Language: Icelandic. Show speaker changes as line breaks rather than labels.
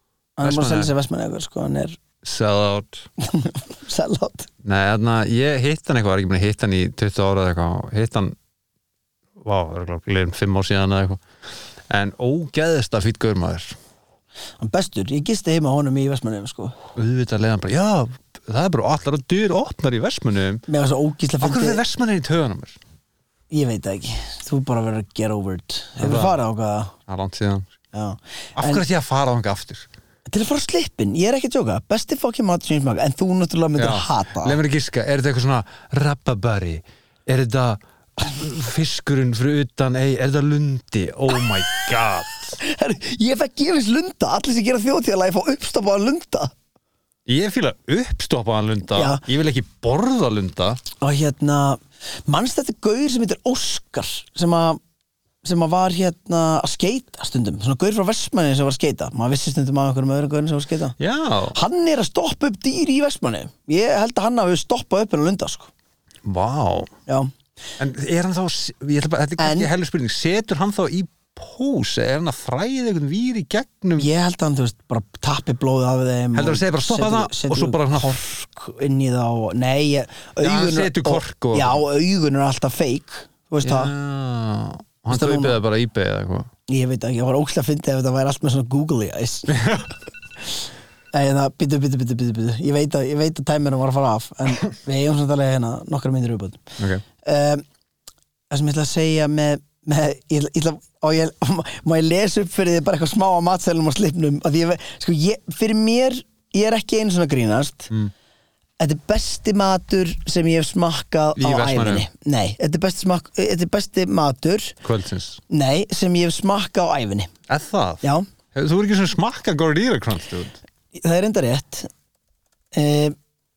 Hann er búin að selja
Vestmannaeyjar.
sig vestmanni sko Hann er
Sell out
sellátt
Nei, þarna, ég hitt hann eitthvað, var ekki búin að hitt hann í 20 ára eða eitthvað, og hitt hann Vá, það er glæðin 5 ár síðan eða eitthvað En ógeðista fýtt gaur maður
Hann bestur, ég gisti heima á honum í vestmanni sko
Auðvitað leiðan bara, já, það er bara allar að dyr opnar í versmunum
Mér var svo ógísla
Akkur er
fyndi
versmunum í töðanum mér?
Ég veit það ekki, þú bara verður að get over it Hefur
var-
farið á hvaða
Það er langt síðan
Já.
Af hverju ætti ég að fara þangað aftur?
Til að fara á slippin, ég er ekki að tjóka Besti fokkin matur sem ég smaka En þú náttúrulega myndir að hata
Leif mér að gíska, er þetta eitthvað svona rababari? Er þetta fiskurinn fyrir utan ei, er þetta lundi? Oh my god
Herru, Ég fekk gefins lunda Allir sem gera þjóðtíðalagi fá uppstoppaðan lunda
Ég fýla uppstoppaðan lunda
Já.
Ég vil ekki borða lunda
og hérna mannst þetta gaur sem heitir Óskar sem að sem að var hérna að skeita stundum svona gaur frá Vestmanni sem var að skeita maður vissi stundum að einhverjum öðrum gaurin sem var að skeita
Já
hann er að stoppa upp dýr í Vestmanni ég held að hann hafi stoppað upp en að lunda sko
Vá
já
En er hann þá, ég ætla bara, þetta er
En-
kannski hellu spurning Setur hann þá í pós? Er hann að fræða einhvern vír í gegnum?
ég held að hann þú veist bara tappi blóðið af þeim
Heldurðu
og
að segja bara, "Stoppa
setur-
þarna,"
setur
og svo bara svona-
kork inn í þá og- nei ég-
hann
augun
setur kork og-
já augun er alltaf feik þú veist
Já
það
Og hann
Veistu núna?
kaupið það bara íbæði eða eitthvað
Ég veit ekki, ég var ókslega fyndið ef þetta væri allt með svona googly eyes Nei, hérna, það, býtu, býtu, býtu, býtu, býtu Ég veit að, ég veit að tæmurinn var að fara af En við eigum samt alveg hérna nokkra myndir uppbútt
okay.
um, Það sem ég ætla að segja með, með ég, ætla- ég ætla, og ég, Má ég lesa upp fyrir þið bara eitthvað smá á matselum og slipnum Af Því ég, ve- sko, ég, fyrir mér, ég er ekki einu svona grínast
Mm.
Þetta er besti matur sem ég hef smakkað á
Í Vestmannaeyjum?
æfinni Nei, þetta er besti, smak, eh, þetta er besti matur
Kvöldsins
Nei, sem ég hef smakkað á æfinni
Er það?
Já,
Hefur- Þú er ekki svona smakka Gordýra krans Ég
það er enda rétt uh,